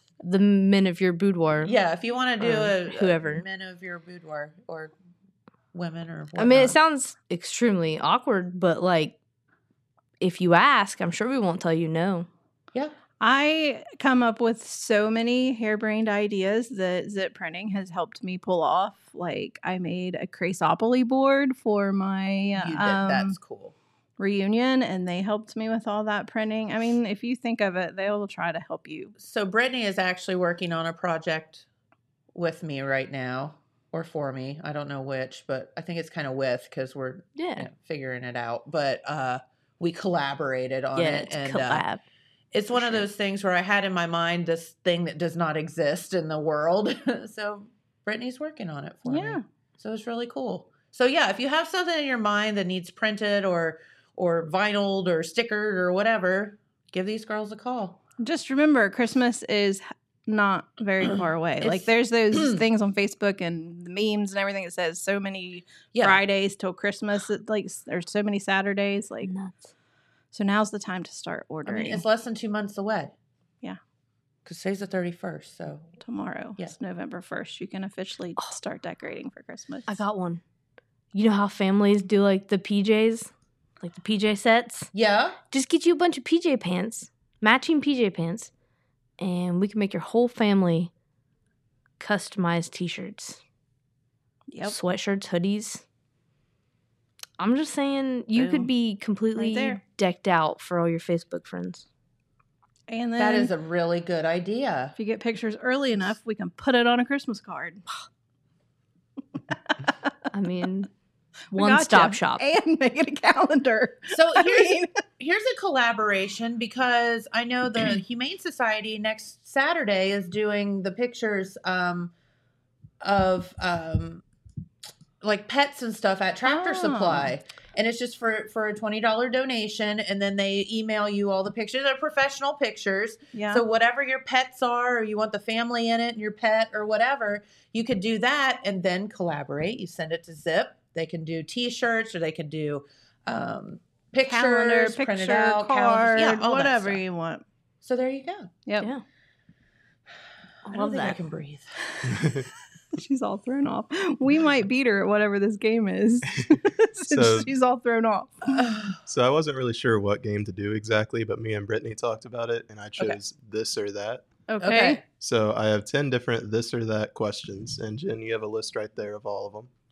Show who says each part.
Speaker 1: the men of your boudoir.
Speaker 2: yeah, if you want to do
Speaker 1: Or
Speaker 2: a a
Speaker 1: whoever.
Speaker 2: Men of your boudoir or women or
Speaker 1: I mean, it
Speaker 2: whatnot.
Speaker 1: sounds extremely awkward, but like, if you ask, I'm sure we won't tell you no.
Speaker 2: yeah.
Speaker 3: I come up with so many harebrained ideas that zip printing has helped me pull off. Like I made a Crasopoly board for my
Speaker 2: you did.
Speaker 3: um,
Speaker 2: That's cool.
Speaker 3: reunion, and they helped me with all that printing. I mean, if you think of it, they will try to help you.
Speaker 2: so Brittany is actually working on a project with me right now or for me. I don't know which, but I think it's kind of with because we're you
Speaker 1: Yeah.
Speaker 2: know, figuring it out. But uh, we collaborated on
Speaker 1: yeah.
Speaker 2: it,
Speaker 1: It's
Speaker 2: and uh,
Speaker 1: collab.
Speaker 2: it's one of those things where I had in my mind this thing that does not exist in the world. so Brittany's working on it for me.
Speaker 3: Yeah.
Speaker 2: So it's really cool. So yeah, if you have something in your mind that needs printed or or vinyled or stickered or whatever, give these girls a call.
Speaker 3: Just remember, Christmas is h- not very far away. Like
Speaker 2: It's-
Speaker 3: there's those things on Facebook and the memes and everything that says so many
Speaker 2: Yeah.
Speaker 3: Fridays till Christmas. It, like s- there's so many Saturdays. Like so, now's the time to start
Speaker 2: I mean,
Speaker 3: ordering
Speaker 2: it's less than two months away.
Speaker 3: Yeah.
Speaker 2: Because today's the thirty first, so
Speaker 3: tomorrow.
Speaker 2: Yeah.
Speaker 3: It's November first. You can officially start decorating for Christmas.
Speaker 1: I got one. You know how families do like the PJs, like the PJ sets?
Speaker 2: Yeah.
Speaker 1: Just get you a bunch of PJ pants, matching PJ pants, and we can make your whole family customized t shirts,
Speaker 3: Yep.
Speaker 1: sweatshirts, hoodies. I'm just saying, you
Speaker 3: Boom.
Speaker 1: could be completely
Speaker 3: there.
Speaker 1: decked out for all your Facebook friends.
Speaker 3: And then
Speaker 2: that is a really good idea.
Speaker 3: if you get pictures early enough, we can put it on a Christmas card.
Speaker 1: I mean,
Speaker 3: We
Speaker 1: one
Speaker 3: gotcha.
Speaker 1: stop shop.
Speaker 3: and make it a calendar.
Speaker 2: So
Speaker 3: I
Speaker 2: here's
Speaker 3: mean-
Speaker 2: here's a collaboration because I know the Humane Society next Saturday is doing the pictures um, of um, like pets and stuff at Tractor
Speaker 3: Oh.
Speaker 2: Supply, and it's just for for a twenty dollar donation, and then they email you all the pictures. They're professional pictures,
Speaker 3: Yeah.
Speaker 2: so whatever your pets are, or you want the family in it and your pet or whatever, you could do that and then collaborate. You send it to Zip. They can do T-shirts or they can do um, pictures,
Speaker 3: calendar,
Speaker 2: print
Speaker 3: picture,
Speaker 2: it out,
Speaker 3: card,
Speaker 2: calendars, yeah, all that
Speaker 3: whatever
Speaker 2: stuff.
Speaker 3: you want.
Speaker 2: So there you go.
Speaker 3: Yep.
Speaker 1: Yeah.
Speaker 2: I
Speaker 1: I
Speaker 2: don't
Speaker 1: love
Speaker 2: think I
Speaker 1: that.
Speaker 2: can breathe.
Speaker 3: She's all thrown off. We might beat her at whatever this game is. Since
Speaker 4: So-
Speaker 3: she's all thrown off.
Speaker 4: So I wasn't really sure what game to do exactly, but me and Brittany talked about it, and I chose
Speaker 2: Okay.
Speaker 4: this or that.
Speaker 3: Okay.
Speaker 2: Okay.
Speaker 4: So I have ten different this or that questions, and Jen, you have a list right there of all of them,